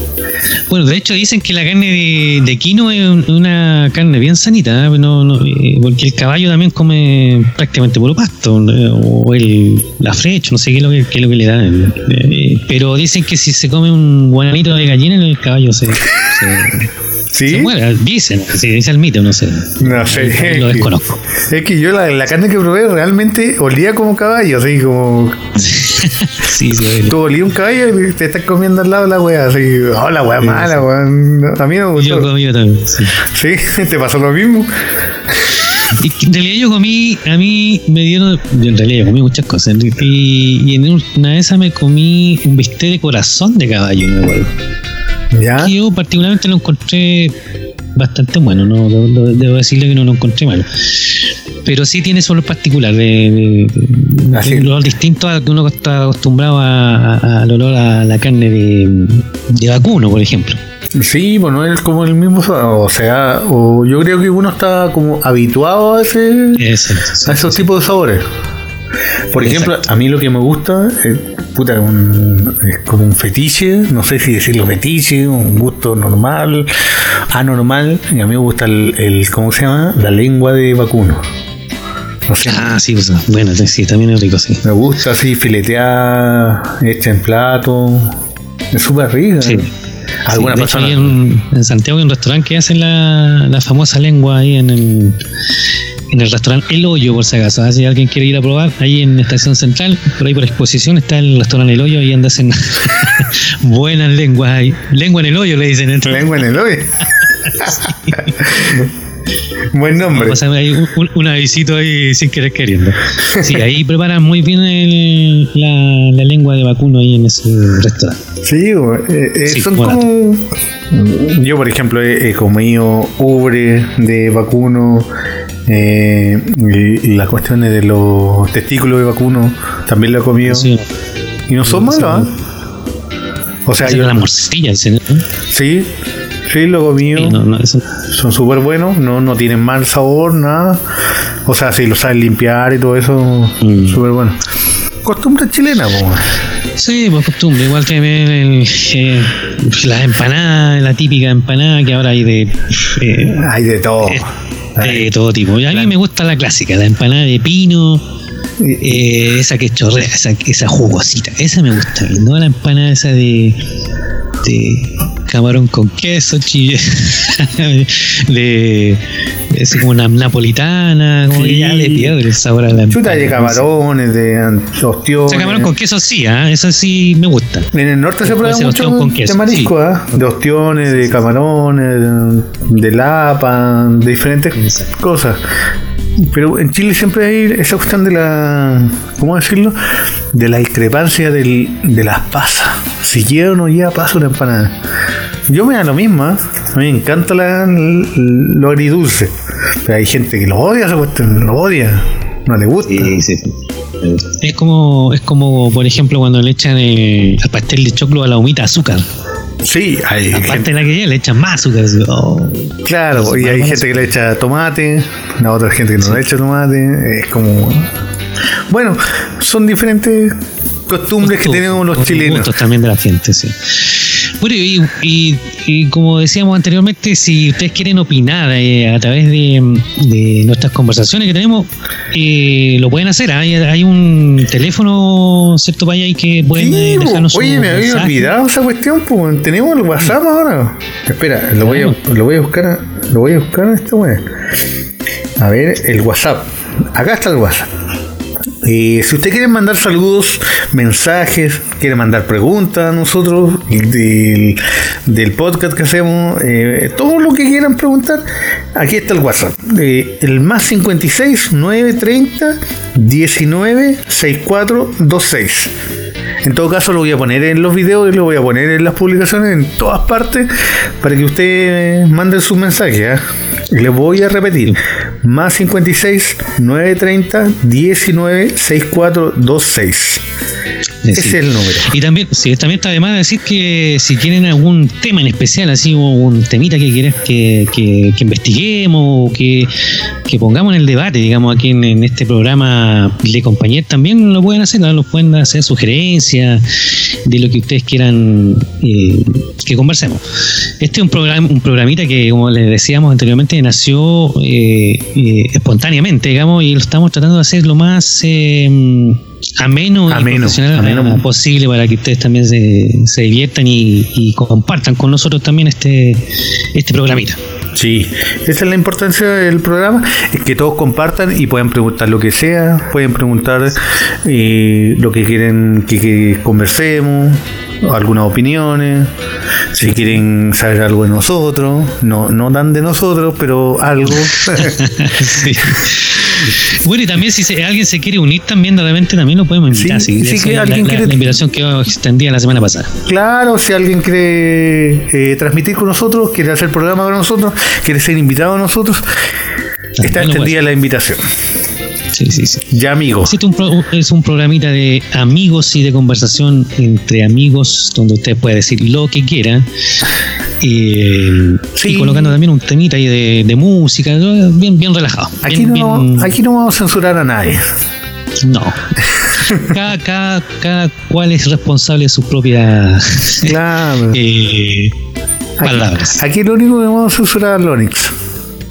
Bueno, de hecho dicen que la carne de, de quino es un- una carne bien sanita, ¿eh? No- no, eh, porque el caballo también come prácticamente puro pasto, o el, la frecha, no sé qué es lo que, qué es lo que le dan. eh, pero dicen que si se come un guananito de gallina, el caballo se, se, ¿Sí? se muere. Dicen, se dice el mito, no sé. No sé. Lo desconozco. Es que yo la, la carne que probé realmente olía como caballo, así como. Sí, sí. Tú olí un caballo y te estás comiendo al lado de la wea, así, oh, la wea mala, weón. A mí no me Yo gustó. comí también, sí. Sí, te pasó lo mismo. En realidad yo comí, a mí me dieron, yo en realidad yo comí muchas cosas, y, y en una de esas me comí un bistec de corazón de caballo, me acuerdo. ¿Ya? Que yo particularmente lo encontré bastante bueno, no debo, decirle que no lo encontré malo. Pero sí tiene su olor particular, de, de- de- Así. un olor distinto al que uno está acostumbrado a- a- al olor a la carne de, de vacuno, por ejemplo. Sí, bueno, es como el mismo, o sea, o yo creo que uno está como habituado a ese, Exacto. a esos tipos de sabores. Por ejemplo, a mí lo que me gusta es, puta, un- es como un fetiche, no sé si decirlo fetiche, un gusto normal, anormal, y a mí me gusta el, el ¿cómo se llama? La lengua de vacuno. No sé, Ah, sí, pues, bueno, sí, también es rico, sí. me gusta así fileteada, hecha en plato, es súper rica. Sí. Alguna Sí, persona... en Santiago hay un restaurante que hacen la, la famosa lengua ahí en el, en el restaurante El Hoyo, por si acaso. ¿ah? Si alguien quiere ir a probar, ahí en Estación Central, por ahí por exposición, está el restaurante El Hoyo y donde hacen buenas lenguas ahí. Lengua en el hoyo, le dicen. ¿eh? Lengua en el hoyo. Buen nombre. Ahí un, un- avisito ahí sin querer queriendo. Sí, ahí preparan muy bien el- la, la lengua de vacuno ahí en ese restaurante. Sí, eh, eh, Sí, son como. Yo, por ejemplo, he, he comido ubre de vacuno. Eh, y, y las cuestiones de los testículos de vacuno también lo he comido. Sí, y no son sí, malos, ¿ah? O sea, yo. la morcilla, dicen. ¿eh? Sí, sí, lo he comido. Sí, no, no, eso- Son súper buenos, no, no tienen mal sabor, nada. O sea, si lo saben limpiar y todo eso, Mm. súper bueno. Costumbre chilena, po. Sí, por costumbre, igual que el, eh, las empanadas, la típica empanada que ahora hay de, eh, Hay de todo. De todo tipo. A mí me gusta la clásica, la empanada de pino, eh, esa que chorrea, esa, esa jugosita, esa me gusta, no la empanada esa de, de camarón con queso, chile, de, de así como una napolitana, como Sí. ya le pierde el sabor a la Chuta de camarones, de O ostiones. sea, camarón con queso sí, ¿ah? eso sí me gusta. En el norte se prueba mucho con de queso, marisco, ¿ah? de ostiones, de camarones, de, de lapa, de diferentes Exacto. cosas. Pero en Chile siempre hay esa cuestión de la, ¿cómo decirlo? De la discrepancia del, de las pasas. Si lleva o no lleva pasa una empanada. Yo me da lo mismo, a mí me encanta la, lo agridulce. Pero hay gente que lo odia, lo odia, no le gusta. Es como, es como, por ejemplo, cuando le echan el, al pastel de choclo a la humita azúcar. Sí, hay Aparte gente, de la que lleva, le echan más azúcar. oh. claro, y hay gente que le echa tomate, la otra gente que no le echa tomate, es como... Bueno, son diferentes costumbres que tenemos los gustos chilenos. también de la gente, sí. Bueno, y, y- y como decíamos anteriormente, si ustedes quieren opinar eh, a través de, de nuestras conversaciones que tenemos, eh, lo pueden hacer. Hay, hay un teléfono, ¿cierto? Vaya ahí que pueden eh, Sí, po. dejarnos oye, me había mensaje. olvidado esa cuestión, pues tenemos el WhatsApp ahora. Espera, lo voy a, lo voy a buscar, lo voy a buscar en esta. A ver, el WhatsApp. Acá está el WhatsApp. Eh, si usted quiere mandar saludos, mensajes, quiere mandar preguntas a nosotros del, del podcast que hacemos, eh, todo lo que quieran preguntar, aquí está el WhatsApp. El más 56 930 19 64 26. En todo caso, lo voy a poner en los videos y lo voy a poner en las publicaciones en todas partes para que usted mande sus mensajes. ¿ah? Y les voy a repetir: más 56 930 19 64 26. Ese es el número. Y también, sí, también está de más decir que si tienen algún tema en especial, así o un temita que quieres que, que- que investiguemos o que, que pongamos en el debate, digamos, aquí en, en este programa de compañía, también lo pueden hacer, ¿no? Lo pueden hacer sugerencias de lo que ustedes quieran eh, que conversemos. Este es un programa, un programita que, como les decíamos anteriormente, nació eh, eh, espontáneamente, digamos, y lo estamos tratando de hacer lo más eh, ameno, y Ameno, profesional ameno. posible para que ustedes también se, se diviertan y, y compartan con nosotros también este, este programita. Sí, esa es la importancia del programa es que todos compartan y puedan preguntar lo que sea, pueden preguntar eh, lo que quieren que, que conversemos, algunas opiniones, si quieren saber algo de nosotros, no, no tan de nosotros, pero algo. Sí. Bueno, y también si se- alguien se quiere unir también de repente también lo podemos invitar. Sí, sí, que la, alguien la- quiere- la invitación que extendía la semana pasada. Claro, si alguien quiere eh, transmitir con nosotros, quiere hacer programa con nosotros, quiere ser invitado a nosotros, está También extendida la invitación. Sí, sí, sí. Ya amigos. Este es un, pro- es un programita de amigos y de conversación entre amigos donde usted puede decir lo que quiera. eh, Sí. Y colocando también un temita ahí de, de música, bien, bien relajado. Aquí bien- no, bien- aquí no vamos a censurar a nadie. no. Cada, cada, cada cual es responsable de sus propias Claro. eh, palabras. Aquí lo único que vamos a censurar es Lonix.